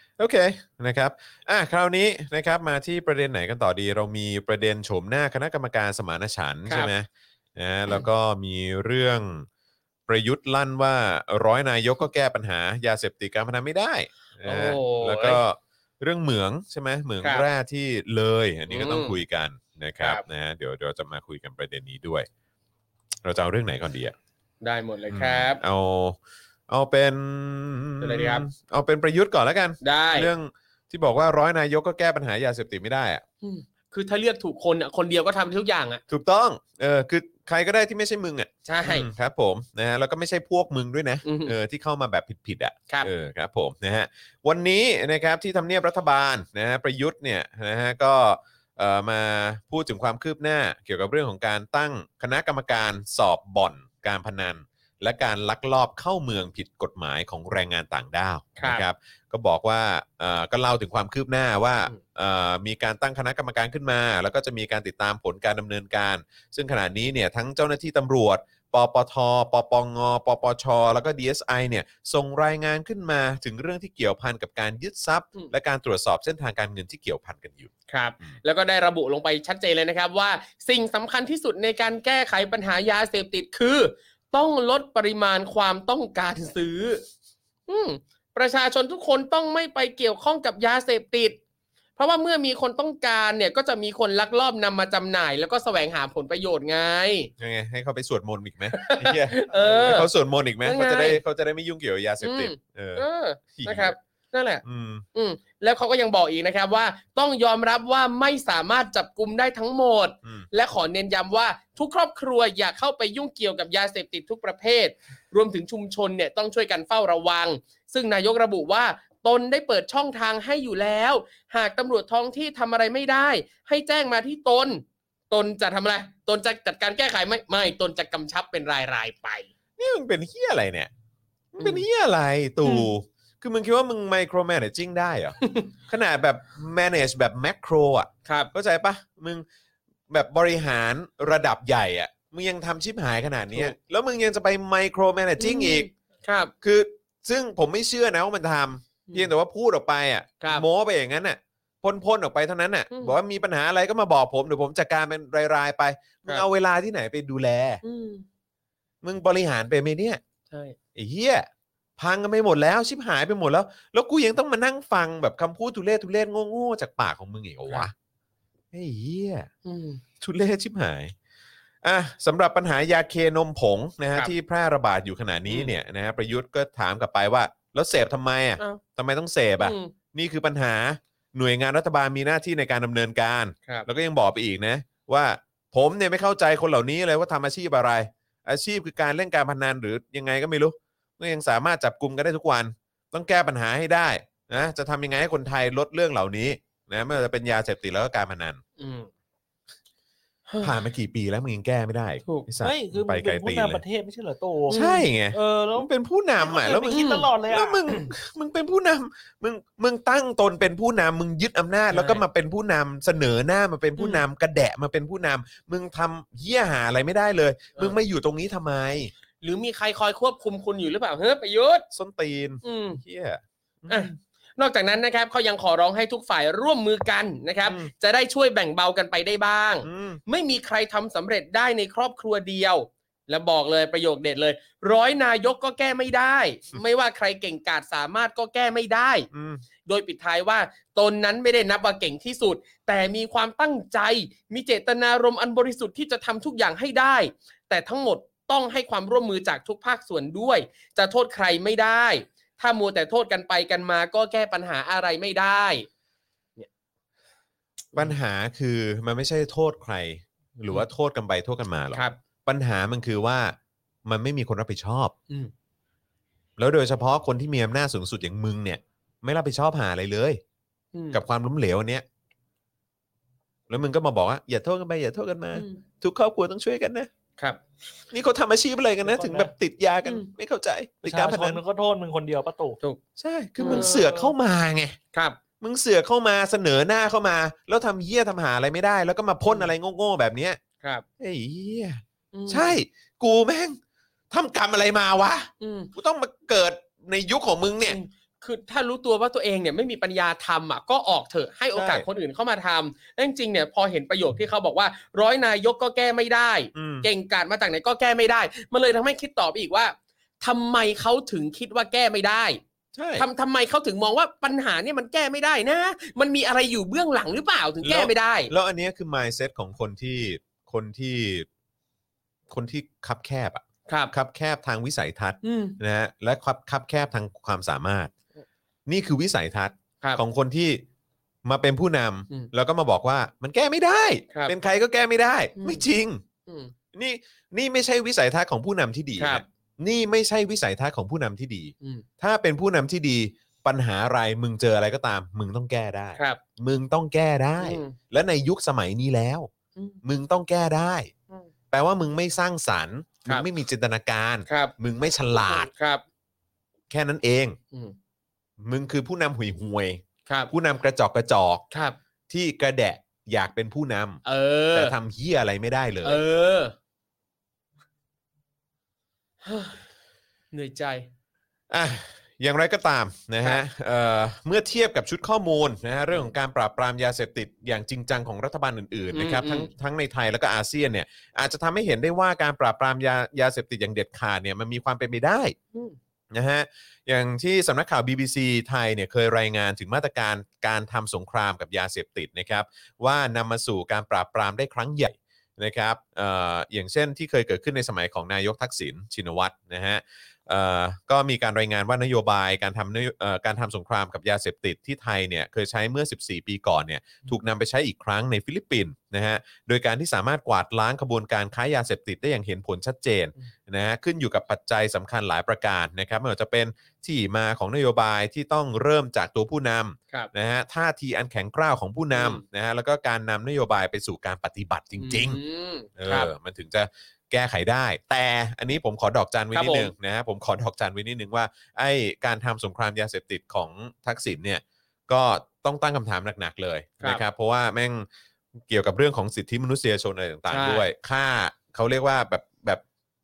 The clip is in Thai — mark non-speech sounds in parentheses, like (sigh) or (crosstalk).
โอเคนะครับอ่ะคราวนี้นะครับมาที่ประเด็นไหนกันต่อดี เรามีประเด็นโฉมหน้าคณะกรรมการสมานฉันท์ ครับ ใช่ไหมนะแล้วก็มีเรื่องประยุทธ์ลั่นว่าร้อยนายกก็แก้ปัญหายาเสพติดการพนันไม่ได้นะฮะ โอ้ย แล้วก็เรื่องเหมืองใช่ไหมเหมือง ครับ แร่ที่เลย อันนี้ก็ต้อง อืม คุยกันนะครับ ครับ นะฮะเดี๋ยวเดี๋ยวจะมาคุยกันประเด็นนี้ด้วย เราจะเอาเรื่องไหนก่อนดีอะ ได้หมดเลยครับ อืมเอาเอาเป็น เป็นอะไรดีครับ เอาเป็นประยุทธ์ก่อนแล้วกัน ได้ เรื่องที่บอกว่าร้อยนายกก็แก้ปัญหายาเสพติดไม่ได้อะ คือถ้าเลือกถูกคนอ่ะคนเดียวก็ทำทุกอย่างอ่ะ ถูกต้องเออคือใครก็ได้ที่ไม่ใช่มึงอ่ะ ใช่ อืมครับผมนะฮะแล้วก็ไม่ใช่พวกมึงด้วยนะ อืม เออที่เข้ามาแบบผิดๆอ่ะ ครับ เออครับผมนะฮะวันนี้นะครับที่ทำเนียบรัฐบาลนะฮะประยุทธ์เนี่ยนะฮะก็เอ่อมาพูดถึงความคืบหน้าเกี่ยวกับเรื่องของการตั้งคณะกรรมการสอบบ่อนการพนัน และการลักลอบเข้าเมืองผิดกฎหมายของแรงงานต่างด้าว ครับ นะครับ ก็บอกว่าเอ่อก็เล่าถึงความคืบหน้าว่าเอ่อมีการตั้งคณะกรรมการขึ้นมา แล้วก็จะมีการติดตามผลการดำเนินการ ซึ่งขณะนี้เนี่ยทั้งเจ้าหน้าที่ตำรวจ ปปท ปปง ปปช แล้วก็ DSI เนี่ยส่งรายงานขึ้นมาถึงเรื่องที่เกี่ยวพันกับการยึดทรัพย์ อืม และการตรวจสอบเส้นทางการเงินที่เกี่ยวพันกันอยู่ ครับ แล้วก็ได้ระบุลงไปชัดเจนเลยนะครับว่าสิ่งสำคัญที่สุดในการแก้ไขปัญหายาเสพติดคือ ต้องลดปริมาณความต้องการซื้อ อืมประชาชนทุกคนต้องไม่ไปเกี่ยวข้องกับยาเสพติด เพราะว่าเมื่อมีคนต้องการเนี่ยก็จะมีคนลักลอบนำมาจำหน่าย แล้วก็แสวงหาผลประโยชน์ไง ยังไงให้เขาไปสวดมนต์อีก (laughs) ไหมไอ้เหี้ย เออ ให้เขาสวดมนต์อีกไหม ยังไง เขาจะได้เขาจะได้ไม่ยุ่งเกี่ยวกับยาเสพติด อืม เออ เออนะครับนั่นแหละ อืม อืมแล้วเขาก็ยังบอกอีกนะครับว่าต้องยอมรับว่าไม่สามารถจับกลุ่มได้ทั้งหมด อืม และขอเน้นย้ำว่าทุกครอบครัวอย่าเข้าไปยุ่งเกี่ยวกับยาเสพติดทุกประเภท รวมถึงชุมชนเนี่ยต้องช่วยกันเฝ้าระวัง ซึ่งนายกระบุว่า ตนได้เปิดช่องทางให้อยู่แล้ว หากตำรวจท้องที่ทำอะไรไม่ได้ ให้แจ้งมาที่ตน ตนจะทำอะไร ตนจะจัดการแก้ไขไหม่ไม่ตนจะกำชับเป็นรายรายๆไป นี่มึงเป็นเฮียอะไรเนี่ยมึงเป็นเฮียอะไรตู่ คือมึงคิดว่ามึงไมโครแมネจิ้งได้ (laughs) เหรอ ขนาดแบบ manage แบบแม c โ o อ่ะ ครับ เข้าใจปะมึงแบบบริหารระดับใหญ่อ่ะ มึงยังทำชิบหายขนาดเนี้ย ถูก แล้วมึงยังจะไปไมโครแมเนจิ้งอีก ครับ คือซึ่งผมไม่เชื่อนะว่ามันทำเพียงแต่ว่าพูดออกไปอ่ะ ครับ โม้ไปอย่างนั้นน่ะพ่นๆออกไปเท่านั้นน่ะ อืม บอกว่ามีปัญหาอะไรก็มาบอกผมเดี๋ยวผมจัดการเป็นรายๆไปมึ ครั ง บ เอาเวลาที่ไหนไปดูแล อืม มึงบริหารไปไหมเนี่ย ใช่ ไอ้เหี้ยพังกันไปหมดแล้วชิบหายไปหมดแล้ว แล้วกูยังต้องมานั่งฟังแบบคำพูดทุเรศทุเรศโง่ๆจากปากของมึงอีกเหรอวะไอ้เหี้ย อืม ทุเรศชิบหายอ่ะสำหรับปัญหายาเคนมผงนะฮะ ครับ ที่แพร่ระบาดอยู่ขณะนี้ อืม เนี่ยนะฮะประยุทธ์ก็ถามกลับไปว่า แล้วเสพทำไมอ่ะ อ้าว ทำไมต้องเสพอ่ะ อืม นี่คือปัญหาหน่วยงานรัฐบาลมีหน้าที่ในการดำเนินการ ครับ แล้วก็ยังบอกไปอีกนะ ว่าผมเนี่ยไม่เข้าใจคนเหล่านี้เลยว่าทำอาชีพอะไร อาชีพคือการเล่นการพนันหรือยังไงก็ไม่รู้ก็ยังสามารถจับกลุ่มกันได้ทุกวัน ต้องแก้ปัญหาให้ได้นะจะทำยังไงให้คนไทยลดเรื่องเหล่านี้นะไม่ว่าจะเป็นยาเสพติดแล้วก็การพนัน อืม ผ่านมากี่ปีแล้วมึงยังแก้ไม่ได้อี ถูก อ้สัตว์ ไม่คือ ไป มัน ไกล เป็น ตี ผู้ นเล นำยประเทศไม่ใช่เหรอโต ใช่ไง เออแล้ว มึงเป็นผู้นำอ่ะแล้วมึง คิดตลอดเลย แล้ อ่ะ วมึง (coughs) มึงเป็นผู้นำมึงมึงตั้งตนเป็นผู้นำมึงยึดอำนาจ ใช่ แล้วก็มาเป็นผู้นำเสนอหน้ามาเป็นผู้นำกระแดะมาเป็นผู้นำมึงทำเหี้ยหาอะไรไม่ได้เลย ออ มึงมาอยู่ตรงนี้ทำไม หรือมีใครคอยควบคุมคุณอยู่หรือเปล่าเฮ้ยประยุทธ์ ส้นตีน อืม เหี้ย อ่ะนอกจากนั้นนะครับเขายังขอร้องให้ทุกฝ่ายร่วมมือกันนะครับ อืม จะได้ช่วยแบ่งเบากันไปได้บ้าง อืม ไม่มีใครทำสำเร็จได้ในครอบครัวเดียว และบอกเลยประโยคเด็ดเลย ร้อยนายกก็แก้ไม่ได้ ไม่ว่าใครเก่งกาจสามารถก็แก้ไม่ได้ อืม โดยปิดท้ายว่าตนนั้นไม่ได้นับว่าเก่งที่สุด แต่มีความตั้งใจ มีเจตนารมณ์อันบริสุทธิ์ที่จะทำทุกอย่างให้ได้ แต่ทั้งหมดต้องให้ความร่วมมือจากทุกภาคส่วนด้วย จะโทษใครไม่ได้ ถ้ามัวแต่โทษกันไปกันมาก็แก้ปัญหาอะไรไม่ได้ ปัญหาคือมันไม่ใช่โทษใคร หรือว่าโทษกันไปโทษกันมาหรอก ครับ ปัญหามันคือว่ามันไม่มีคนรับผิดชอบ อืม แล้วโดยเฉพาะคนที่มีอำนาจสูงสุดอย่างมึงเนี่ย ไม่รับผิดชอบหาอะไรเลย กับความล้มเหลวอันเนี้ย แล้วมึงก็มาบอกว่าอย่าโทษกันไปอย่าโทษกันมา ทุกครอบครัวต้องช่วยกันนะ ครับ นี่เขาทำอาชีพอะไรกันนะ เดี๋ยวก่อนถึงนะแบบติดยากัน อืม ไม่เข้าใจ ป ติด ระ กา ชาร พ ช นั น น มันก็โทษมึงคนเดียวปะตู่ ใช่ คือ เออ มึงเสือกเข้ามาไง ครับ มึงเสือกเข้ามาเสนอหน้าเข้ามา แล้วทำเหี้ยทำหาอะไรไม่ได้ แล้วก็มาพ่นอะไรโง่ๆแบบเนี้ย ครับ ไอ้เหี้ย อืม ใช่ กูแม่งทำกรรมอะไรมาวะ อืม กูต้องมาเกิดในยุคของมึงเนี่ย คือถ้ารู้ตัวว่าตัวเองเนี่ยไม่มีปัญญาทำอ่ะก็ออกเถอะให้โอกาส ใช่ คนอื่นเข้ามาทำแล้วจริงๆเนี่ยพอเห็นประโยคที่เขาบอกว่า ร้อยนายกก็แก้ไม่ได้ อืม เก่งกาจมาจากไหนก็แก้ไม่ได้ มันเลยทำให้คิดต่อไปอีกว่าทำไมเขาถึงคิดว่าแก้ไม่ได้ ใช่ ทำทำไมเขาถึงมองว่าปัญหาเนี่ยมันแก้ไม่ได้นะ มันมีอะไรอยู่เบื้องหลังหรือเปล่าถึงแก้ไม่ได้ แล้วอันเนี้ยคือ mindset ของคนที่คนที่ คนที่คับแคบอะ ครับ คับแคบทางวิสัยทัศน์ อืม นะฮะและคับคับแคบทางความสามารถ นี่คือวิสัยทัศน์ ครับ ของคนที่มาเป็นผู้นำ อืม แล้วก็มาบอกว่ามันแก้ไม่ได้ ครับ เป็นใครก็แก้ไม่ได้ อืม ไม่จริง อืม นี่นี่ไม่ใช่วิสัยทัศน์ของผู้นำที่ดี ครับ นะนี่ไม่ใช่วิสัยทัศน์ของผู้นำที่ดี อืม ถ้าเป็นผู้นำที่ดีปัญหาอะไรมึงเจออะไรก็ตาม มึงต้องแก้ได้ ครับ มึงต้องแก้ได้ อืม และในยุคสมัยนี้แล้ว อืม มึงต้องแก้ได้ อืม แปลว่ามึงไม่สร้างสรรค์ คมึรัง บ ไม่มีจินตนาการ ครับ มึงไม่ฉลาด ครับ แค่นั้นเอง อืม มึงคือผู้นำห่วยห่วย ครับ ๆผู้นำกระจอกกระจอก ครับ ที่กระแดะอยากเป็นผู้นำ เออ แต่ทำเฮียอะไรไม่ได้เลย เออเฮ้ยเหนื่อยใจ อ่ะอย่างไรก็ตามนะฮะเอ่อเมื่อเทียบกับชุดข้อมูลนะฮะเรื่องของการปราบปรามยาเสพติดอย่างจริงจังของรัฐบาลอื่นๆนะครับ อืม ทั้ง อืม ทั้งในไทยแล้วก็อาเซียนเนี่ยอาจจะทำให้เห็นได้ว่าการปราบปรามยายาเสพติดอย่างเด็ดขาดเนี่ยมันมีความเป็นไปได้ อืม นะฮะอย่างที่สำนักข่าว BBC ไทยเนี่ยเคยรายงานถึงมาตรการการทำสงครามกับยาเสพติดนะครับว่านำมาสู่การปราบปรามได้ครั้งใหญ่นะครับเอ่ออย่างเช่นที่เคยเกิดขึ้นในสมัยของนายกทักษิณชินวัตรนะฮะ เอ่อก็มีการรายงานว่านโยบายการทำนโยเอ่อการทำสงครามกับยาเสพติดที่ไทยเนี่ยเคยใช้เมื่อ 14 ปีก่อนเนี่ยถูกนำไปใช้อีกครั้งในฟิลิปปินส์นะฮะโดยการที่สามารถกวาดล้างขบวนการค้ายาเสพติดได้อย่างเห็นผลชัดเจนนะฮะขึ้นอยู่กับปัจจัยสำคัญหลายประการนะครับไม่ว่าจะเป็นที่มาของนโยบายที่ต้องเริ่มจากตัวผู้นำ ครับ นะฮะท่าทีอันแข็งกร้าวของผู้ อืม นำนะฮะแล้วก็การนำนโยบายไปสู่การปฏิบัติจริง ๆ อืม เอ ครับ อ มันถึงจะแก้ไขได้ แต่อันนี้ผมขอดอกจันไว้ ครับ นิดนึง ผม นะฮะผมขอดอกจันไว้นิดนึงว่าไอ้การทำสงครามยาเสพติดของทักษิณเนี่ยก็ต้องตั้งคำถามหนักๆเลยนะครับ เพราะว่าแม่งเกี่ยวกับเรื่องของสิทธิมนุษยชนอะไรต่างๆ ด้วย ค่าเขาเรียกว่าแบบแบบ